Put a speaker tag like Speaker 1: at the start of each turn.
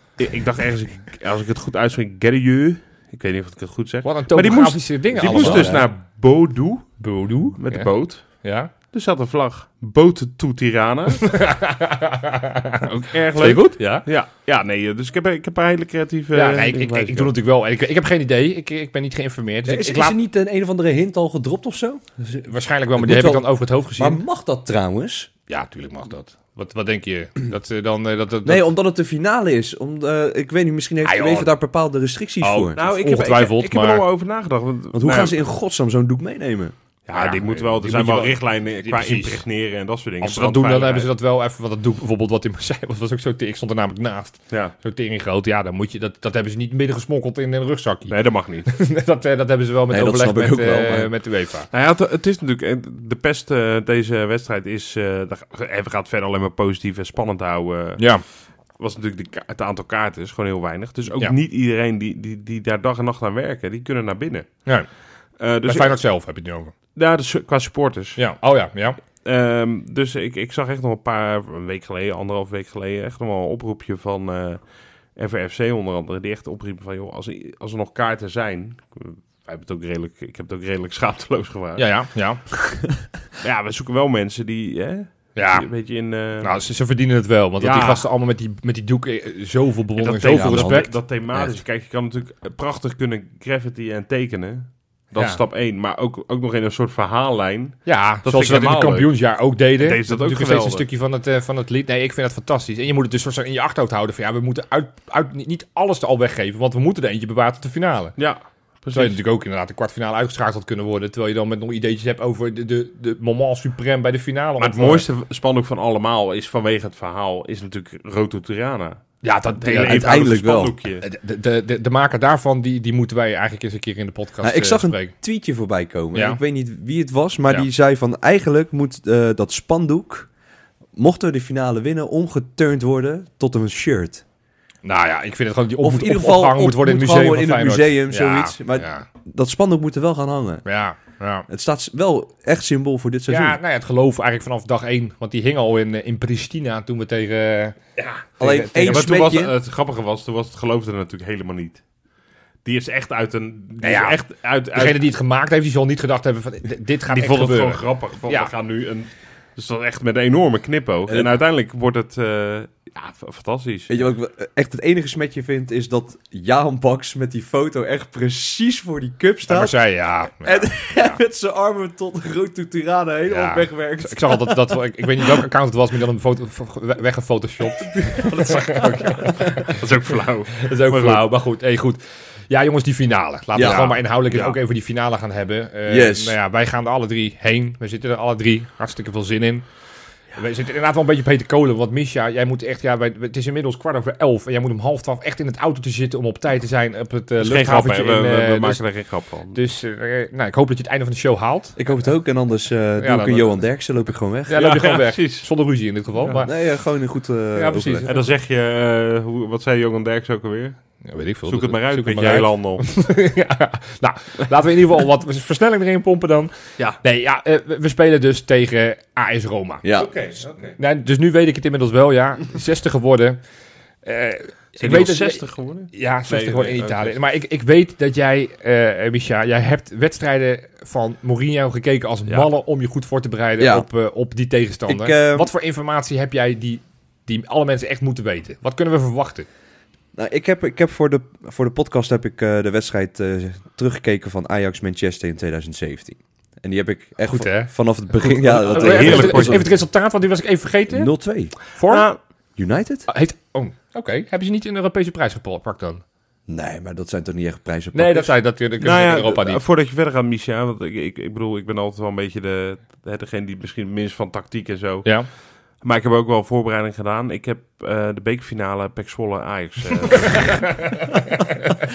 Speaker 1: Ik- Ik dacht ergens, ik- als ik het goed uitspreek, Gerrieu. Ik weet niet of ik het goed zeg.
Speaker 2: Wat een
Speaker 1: Maar die moest-
Speaker 2: topografische dingen
Speaker 1: die
Speaker 2: allemaal.
Speaker 1: moest dus
Speaker 3: hè?
Speaker 1: naar Bodu
Speaker 2: Bodo.
Speaker 1: met
Speaker 2: ja.
Speaker 1: de boot.
Speaker 2: Ja.
Speaker 1: Dus zat een vlag Boten to Tirana. Ook erg
Speaker 2: Leuk.
Speaker 1: leuk.
Speaker 2: goed? Ja.
Speaker 1: Ja, ja, nee, dus ik heb, ik heb een hele creatieve...
Speaker 2: Ja,
Speaker 1: eh,
Speaker 2: nee, ik,
Speaker 1: ding
Speaker 2: ik, ik, doe
Speaker 1: bij.
Speaker 2: natuurlijk wel. Ik, ik heb geen idee. Ik, ik ben niet geïnformeerd. Dus ik-
Speaker 3: Is,
Speaker 2: ik,
Speaker 3: is
Speaker 2: laat
Speaker 3: er niet een, een of andere hint al gedropt of zo?
Speaker 2: waarschijnlijk wel, maar
Speaker 3: Het
Speaker 2: die
Speaker 3: moet
Speaker 2: heb ik
Speaker 3: wel-
Speaker 2: dan over het hoofd gezien.
Speaker 3: Maar mag dat trouwens?
Speaker 2: Ja, tuurlijk mag dat. Wat, wat denk je? Dat eh, dan... eh, dat, dat,
Speaker 3: Nee, omdat het de finale is. Om, eh, ik weet niet, misschien heeft
Speaker 2: Ah,
Speaker 3: de
Speaker 2: joh.
Speaker 3: UEFA daar bepaalde restricties
Speaker 2: Oh,
Speaker 3: voor.
Speaker 1: Nou, ik heb, ik,
Speaker 2: Ongetwijfeld,
Speaker 1: ik heb er
Speaker 2: maar-
Speaker 1: wel over nagedacht. Want,
Speaker 3: Want hoe
Speaker 1: nou,
Speaker 3: gaan ze in godsnaam zo'n doek meenemen?
Speaker 1: Ja,
Speaker 2: Ja,
Speaker 1: dit moet wel.
Speaker 2: die
Speaker 1: Er zijn
Speaker 2: moet je
Speaker 1: wel
Speaker 2: wel-
Speaker 1: richtlijnen
Speaker 2: die-
Speaker 1: qua
Speaker 2: precies.
Speaker 1: impregneren en dat soort dingen.
Speaker 2: Als ze dat doen, dan hebben ze dat wel even. Want dat doet bijvoorbeeld wat in Marseille was. was ook zo, te- ik stond er namelijk naast.
Speaker 1: Ja.
Speaker 2: Zo tering groot. Ja, dan moet je, dat, dat hebben ze niet midden gesmokkeld in een rugzakje.
Speaker 1: Nee, dat mag niet. nou
Speaker 2: dat, eh, dat hebben ze wel met
Speaker 3: Nee, dat
Speaker 2: overleg
Speaker 3: snap
Speaker 2: met,
Speaker 3: ik ook wel,
Speaker 2: eh,
Speaker 3: maar-
Speaker 2: met de UEFA.
Speaker 1: ja, het, het is natuurlijk. eh, De pest eh, deze wedstrijd is. eh daar- even gaat verder alleen maar positief en spannend houden.
Speaker 2: Ja,
Speaker 1: Was natuurlijk de, ka- het aantal kaarten is gewoon heel weinig. Dus ook
Speaker 2: Ja.
Speaker 1: niet iedereen die, die, die daar dag en nacht aan werken, die kunnen naar binnen.
Speaker 2: ja.
Speaker 1: Eh
Speaker 2: bij
Speaker 1: dus
Speaker 2: Feyenoord zelf heb je het nu over.
Speaker 1: ja, dus qua supporters.
Speaker 2: Ja, oh ja, ja.
Speaker 1: Ehm, dus ik, ik zag echt nog een paar, een week geleden, anderhalf week geleden, echt nog wel een oproepje van eh FRFC onder andere. Die echt opriepen van, joh, als, er- als er nog kaarten zijn... Wij hebben het ook redelijk, ik heb het ook redelijk schaamteloos gevraagd. Ja,
Speaker 2: Ja, ja, ja.
Speaker 1: we zoeken wel mensen die, hè,
Speaker 2: ja.
Speaker 1: die een beetje in... eh,
Speaker 2: Nou, ze, ze verdienen het wel. Want dat
Speaker 1: Ja.
Speaker 2: die gasten allemaal met die, met die doeken eh, zoveel
Speaker 1: dat,
Speaker 2: bewondering,
Speaker 1: thema-
Speaker 2: zoveel
Speaker 1: dat-
Speaker 2: respect.
Speaker 1: dat thematisch. Kijk, je kan natuurlijk eh, prachtig kunnen graffiti en tekenen. Dat
Speaker 2: Ja.
Speaker 1: is stap één. Maar ook, ook nog in een soort verhaallijn.
Speaker 2: Ja,
Speaker 1: vind ik
Speaker 2: zoals ze dat in het
Speaker 1: helemaal leuk.
Speaker 2: kampioensjaar ook deden.
Speaker 1: Deden ze dat ook
Speaker 2: natuurlijk steeds een
Speaker 1: geweldig.
Speaker 2: stukje van het, eh, van het lied. Nee, ik vind dat fantastisch. En je moet het dus soort van in je achterhoofd houden van ja, we moeten uit, uit, niet, niet alles er al weggeven, want we moeten er eentje bewaren tot de finale.
Speaker 1: Ja,
Speaker 2: Terwijl je
Speaker 1: precies.
Speaker 2: natuurlijk ook inderdaad de kwartfinale uitgeschakeld had kunnen worden. Terwijl je dan met nog ideetjes hebt over de, de, de moment suprême bij de finale.
Speaker 1: Maar het
Speaker 2: Of, eh,
Speaker 1: mooiste spandoek van allemaal is vanwege het verhaal, is natuurlijk Roto Tirana.
Speaker 2: Ja, dat,
Speaker 1: Het hele
Speaker 2: ja,
Speaker 3: uiteindelijk wel.
Speaker 1: spandoekje.
Speaker 2: de, de, de, de maker daarvan, die, die moeten wij eigenlijk eens een keer in de podcast
Speaker 3: Nou, ik
Speaker 2: eh,
Speaker 3: zag een
Speaker 2: spreken.
Speaker 3: tweetje voorbij komen.
Speaker 2: Ja.
Speaker 3: Ik weet niet wie het was, maar
Speaker 2: Ja.
Speaker 3: die zei van... Eigenlijk moet eh, dat spandoek, mochten we de finale winnen... omgeturnd worden tot een shirt.
Speaker 2: Nou ja, ik vind het gewoon dat die op,
Speaker 3: Of
Speaker 2: moet
Speaker 3: in ieder
Speaker 2: op-
Speaker 3: geval
Speaker 2: opgehangen
Speaker 3: op-
Speaker 2: moet worden in het
Speaker 3: moet
Speaker 2: museum
Speaker 3: gewoon
Speaker 2: van
Speaker 3: in het
Speaker 2: Feyenoord.
Speaker 3: museum,
Speaker 2: Ja,
Speaker 3: zoiets. Maar-
Speaker 2: ja,
Speaker 3: Dat spandoek moet er wel gaan hangen.
Speaker 2: ja, ja.
Speaker 3: Het staat wel echt symbool voor dit seizoen.
Speaker 2: Ja, nou ja, het geloof eigenlijk vanaf dag één. Want die hing al in, eh, in Pristina toen we tegen... eh,
Speaker 3: Alleen
Speaker 2: tegen-
Speaker 3: één
Speaker 1: Ja, maar toen was,
Speaker 3: smetje.
Speaker 1: het grappige was, toen was het geloofde er natuurlijk helemaal niet. Die is echt uit een... Die
Speaker 2: Nou ja,
Speaker 1: is echt uit... uit
Speaker 2: Degene die het gemaakt heeft, die zal niet gedacht hebben van d- dit gaat
Speaker 1: die
Speaker 2: echt
Speaker 1: vond het
Speaker 2: gebeuren.
Speaker 1: gewoon grappig. Van,
Speaker 2: Ja.
Speaker 1: We gaan nu een... Dus dat echt met een enorme knipoog. En
Speaker 3: Eh.
Speaker 1: uiteindelijk wordt het... eh, ja, f- fantastisch.
Speaker 3: Weet je wat ik wel- eh, echt het enige smetje vind? Is dat Jan Baks met die foto echt precies voor die cup
Speaker 2: Ja, maar
Speaker 3: staat.
Speaker 2: zij, ja. ja.
Speaker 3: En met zijn armen tot Roto Tirana helemaal
Speaker 2: Ja.
Speaker 3: wegwerkt.
Speaker 2: Ik zag al dat, dat we- ik, ik weet niet welk account het was, maar die had een foto v- we- weggefotoshopt.
Speaker 1: Dat is ook flauw.
Speaker 2: Dat is ook
Speaker 1: Maar goed.
Speaker 2: flauw, maar goed. Hey, goed. Ja, jongens, die finale. Laten we
Speaker 3: Ja.
Speaker 2: gewoon maar inhoudelijk het
Speaker 1: Ja.
Speaker 2: ook even die finale gaan hebben. Eh,
Speaker 3: Yes.
Speaker 2: Nou ja, wij gaan er alle drie heen. We zitten er alle drie hartstikke veel zin in. We zitten inderdaad wel een beetje op hete kolen. Want Misha, jij moet echt... Ja, wij, het is inmiddels kwart over elf. En jij moet om half twaalf echt in het auto te zitten... om op tijd te zijn op het eh
Speaker 1: Dat is geen grap, hè.
Speaker 2: luchthaventje.
Speaker 1: We,
Speaker 2: in,
Speaker 1: we-
Speaker 2: eh,
Speaker 1: we
Speaker 2: dus-
Speaker 1: maken er geen grap van.
Speaker 2: Dus eh, nou, ik hoop dat je het einde van de show haalt.
Speaker 3: Ik hoop het ook. En anders eh, doe
Speaker 2: dan-
Speaker 3: ik een Johan Derksen, loop ik gewoon weg.
Speaker 2: Ja, loop je
Speaker 1: Ja,
Speaker 2: gewoon weg.
Speaker 1: precies.
Speaker 2: Zonder ruzie in dit geval. Maar,
Speaker 3: Nee, eh, gewoon een goed eh,
Speaker 2: Ja, precies.
Speaker 3: overleg.
Speaker 1: En dan zeg je... eh, hoe, wat zei Johan Derks ook alweer?
Speaker 2: Ja, weet ik veel.
Speaker 1: Zoek het maar uit
Speaker 2: Zoek
Speaker 1: met
Speaker 2: het
Speaker 1: je
Speaker 2: maar uit.
Speaker 1: hele handel.
Speaker 2: ja. Nou, laten we in ieder geval wat versnelling erin pompen dan.
Speaker 1: Ja.
Speaker 2: Nee, ja, eh, we we spelen dus tegen AS Roma.
Speaker 3: Ja.
Speaker 1: Oké, oké.
Speaker 2: Nee, dus nu weet ik het inmiddels wel, ja. 60 geworden. Eh,
Speaker 1: Ik weet
Speaker 2: dat-
Speaker 1: 60 geworden.
Speaker 2: Ja, 60
Speaker 1: Nee,
Speaker 2: geworden in
Speaker 1: nee,
Speaker 2: Italië.
Speaker 1: oké.
Speaker 2: Maar ik, ik weet dat jij, eh Micha, jij hebt wedstrijden van Mourinho gekeken als
Speaker 1: Ja.
Speaker 2: mannen om je goed voor te bereiden
Speaker 3: Ja.
Speaker 2: op, eh, op die tegenstander.
Speaker 3: Ik, eh,
Speaker 2: Wat voor informatie heb jij die, die alle mensen echt moeten weten? Wat kunnen we verwachten?
Speaker 3: Nou, ik heb, ik heb voor, de, voor de podcast heb ik eh, de wedstrijd eh, teruggekeken van Ajax-Manchester in 2017. En die heb ik echt
Speaker 2: Goed,
Speaker 3: va-
Speaker 2: hè?
Speaker 3: vanaf het begin... Ja,
Speaker 2: Eh,
Speaker 3: dat
Speaker 2: even,
Speaker 1: heerlijk
Speaker 2: even,
Speaker 1: potje.
Speaker 2: even het resultaat, want die was ik even vergeten.
Speaker 3: 0-2.
Speaker 2: Voor?
Speaker 1: Nou,
Speaker 3: United?
Speaker 2: Ah, heet, oh, oké. Hebben ze niet een Europese prijs gepakt dan?
Speaker 3: Nee, maar dat zijn toch niet echt prijzen?
Speaker 2: Nee, dat zei dat natuurlijk
Speaker 1: nou
Speaker 2: in
Speaker 1: ja,
Speaker 2: Europa niet.
Speaker 1: voordat je verder gaat, Misha, want ik, ik, ik bedoel, ik ben altijd wel een beetje de, hè, degene die misschien minst van tactiek en zo.
Speaker 2: Ja.
Speaker 1: Maar ik heb ook wel voorbereiding gedaan. Ik heb eh, de bekerfinale Pek Zwolle Ajax. eh,